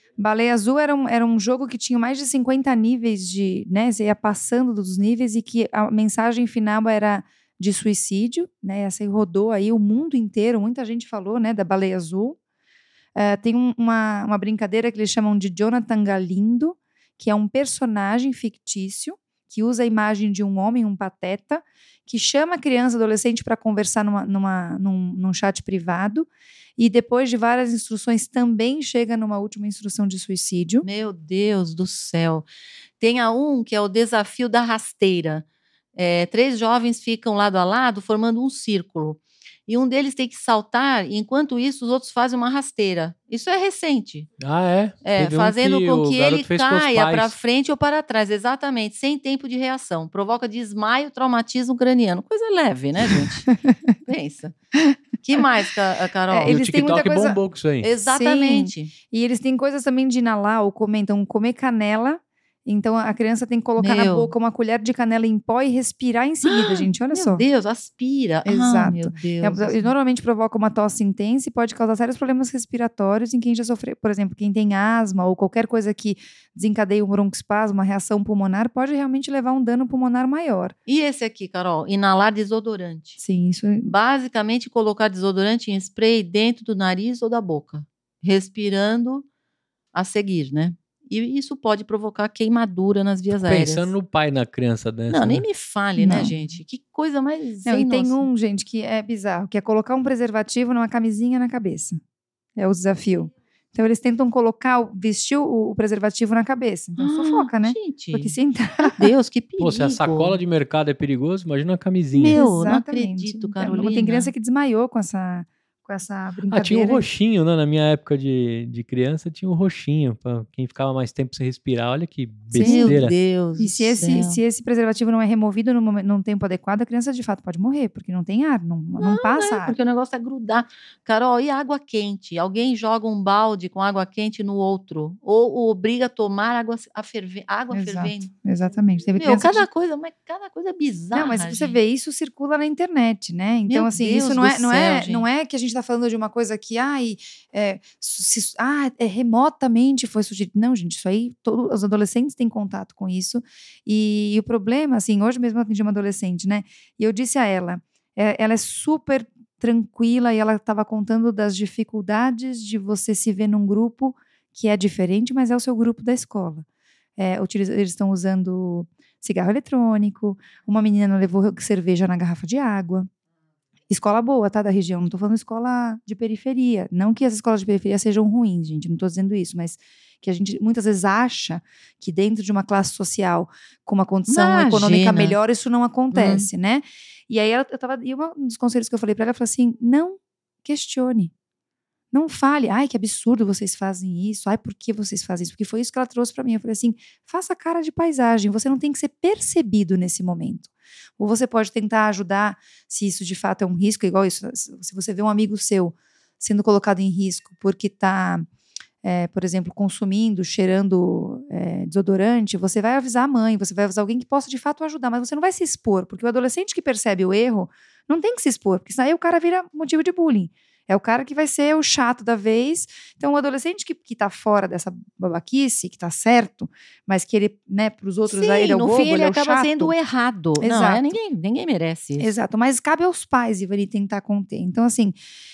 Baleia Azul era um, era um jogo que tinha mais de 50 níveis de, né, você ia passando dos níveis e que a mensagem final era de suicídio, né, essa aí rodou aí o mundo inteiro, muita gente falou, né, da Baleia Azul. Eh, tem um- uma, uma brincadeira que eles chamam de Jonathan Galindo, que é um personagem fictício que usa a imagem de um homem, um pateta, que chama a criança, adolescente para conversar numa, numa, num, num chat privado e depois de várias instruções também chega numa última instrução de suicídio. Meu Deus do céu. Tem a um que é o desafio da rasteira. É, três jovens ficam lado a lado formando um círculo. E um deles tem que saltar, e enquanto isso, os outros fazem uma rasteira. Isso é recente. Ah, é? É, Teve um fazendo que com que ele caia para frente ou para trás, exatamente, sem tempo de reação. Provoca desmaio, traumatismo craniano. Coisa leve, né, gente? Pensa. Que mais, Ca- Carol? É, eles o têm muita TikTok coisa- bombou com isso aí. Exatamente. E eles têm coisas também de inalar ou comer, então comer canela. Então a criança tem que colocar na Meu. boca uma colher de canela em pó e respirar em seguida, gente. Olha Meu só. Deus, aspira. Ah, Exato. meu Deus. É, normalmente provoca uma tosse intensa e pode causar sérios problemas respiratórios em quem já sofreu, por exemplo, quem tem asma ou qualquer coisa que desencadeie um broncoespasmo, uma reação pulmonar, pode realmente levar a um dano pulmonar maior. E esse aqui, Carol? Inalar desodorante. Sim, isso é Basicamente, colocar desodorante em spray dentro do nariz ou da boca, respirando a seguir, né? E isso pode provocar queimadura nas vias aéreas. Pensando no pai na criança dessa. Não, nem né? me fale, né, Não. gente? Que coisa mais. Não, e tem um, gente, que é bizarro, que é colocar um preservativo numa camisinha na cabeça. É o desafio. Então eles tentam colocar, vestir o, o preservativo na cabeça. Então Ah, sufoca, né? Gente, Porque se entrar. meu Deus, que perigo. Pô, se a sacola de mercado é perigoso, imagina uma camisinha. Meu, não Exatamente. acredito, Então, Carolina. Tem criança que desmaiou com essa, com essa brincadeira. Ah, tinha um roxinho, né? Na minha época de, de criança, tinha um roxinho. Pra quem ficava mais tempo sem respirar. Olha que Meu besteira. Deus. E se esse, se esse preservativo não é removido no momen- num tempo adequado, a criança de fato pode morrer, porque não tem ar, não, não, passa ar. Porque o negócio é grudar. Carol, e água quente? Alguém joga um balde com água quente no outro. Ou, ou obriga a tomar água, a ferver, água Exato, fervendo. Exatamente. Teve Meu, criança que- cada coisa, mas cada coisa bizarra. Não, mas você gente. vê, isso circula na internet, né? Então, Meu assim, Deus isso não é, não, céu, é, gente. não é que a gente está falando de uma coisa que, ai, é, se- ah, é, remotamente foi sugerido. Não, gente, isso aí, todos os adolescentes têm contato com isso. E, o problema, assim, hoje mesmo eu atendi uma adolescente, né? E eu disse a ela, é, ela é super tranquila e ela estava contando das dificuldades de você se ver num grupo que é diferente, mas é o seu grupo da escola. É, eles estão usando cigarro eletrônico, uma menina levou cerveja na garrafa de água. Escola boa, tá? Da região. Não tô falando escola de periferia. Não que as escolas de periferia sejam ruins, gente. Não tô dizendo isso, mas que a gente muitas vezes acha que dentro de uma classe social com uma condição Imagina. econômica melhor, isso não acontece, né? E aí ela, eu tava. E um dos conselhos que eu falei para ela, falei assim: não questione. Não fale, ai, que absurdo vocês fazem isso, ai, por que vocês fazem isso? Porque foi isso que ela trouxe para mim. Eu falei assim: faça cara de paisagem, você não tem que ser percebido nesse momento. Ou você pode tentar ajudar, se isso de fato é um risco, igual isso, se você vê um amigo seu sendo colocado em risco porque está, é, por exemplo, consumindo, cheirando é, desodorante, você vai avisar a mãe, você vai avisar alguém que possa de fato ajudar, mas você não vai se expor, porque o adolescente que percebe o erro não tem que se expor, porque senão aí o cara vira motivo de bullying. É o cara que vai ser o chato da vez. Então, o adolescente que, que tá fora dessa babaquice, que tá certo, mas que ele, né, pros outros Sim, aí ele é o no bobo, fim ele, ele é acaba chato. sendo o errado. Não, Exato. é, ninguém, ninguém merece isso. Exato, mas cabe aos pais, Ivani, tentar conter. Então, assim.